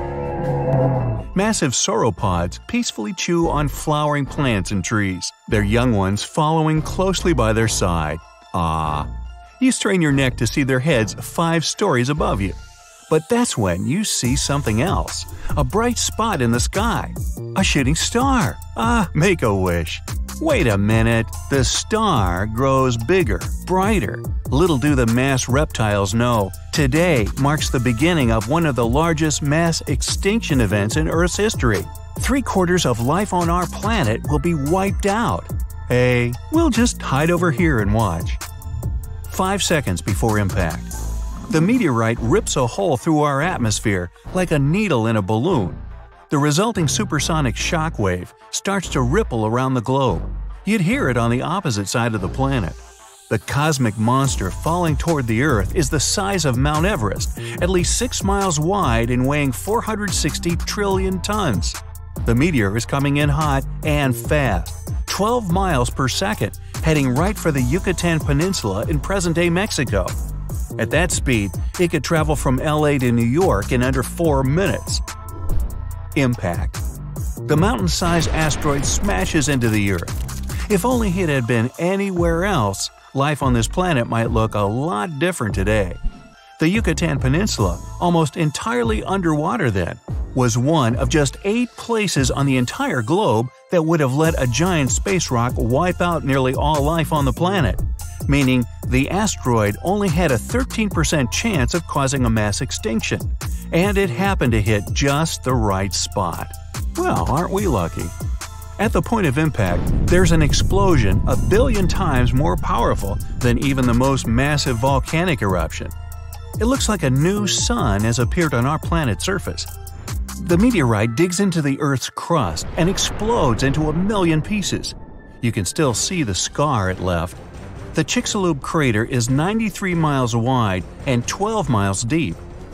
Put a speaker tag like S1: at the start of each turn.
S1: Massive sauropods peacefully chew on flowering plants and trees, their young ones following closely by their side. Ah. You strain your neck to see their heads five stories above you. But that's when you see something else a bright spot in the sky. A shooting star. Ah, make a wish. Wait a minute, the star grows bigger, brighter. Little do the mass reptiles know, today marks the beginning of one of the largest mass extinction events in Earth's history. Three quarters of life on our planet will be wiped out. Hey, we'll just hide over here and watch. Five seconds before impact. The meteorite rips a hole through our atmosphere like a needle in a balloon. The resulting supersonic shock wave starts to ripple around the globe. You'd hear it on the opposite side of the planet. The cosmic monster falling toward the Earth is the size of Mount Everest, at least 6 miles wide and weighing 460 trillion tons. The meteor is coming in hot and fast, 12 miles per second, heading right for the Yucatan Peninsula in present day Mexico. At that speed, it could travel from LA to New York in under 4 minutes. Impact The mountain sized asteroid smashes into the Earth. If only it had been anywhere else, life on this planet might look a lot different today. The Yucatan Peninsula, almost entirely underwater then, was one of just eight places on the entire globe that would have let a giant space rock wipe out nearly all life on the planet, meaning the asteroid only had a 13% chance of causing a mass extinction, and it happened to hit just the right spot. Well, aren't we lucky? At the point of impact, there's an explosion a billion times more powerful than even the most massive volcanic eruption. It looks like a new sun has appeared on our planet's surface. The meteorite digs into the Earth's crust and explodes into a million pieces. You can still see the scar it left. The Chicxulub crater is 93 miles wide and 12 miles deep.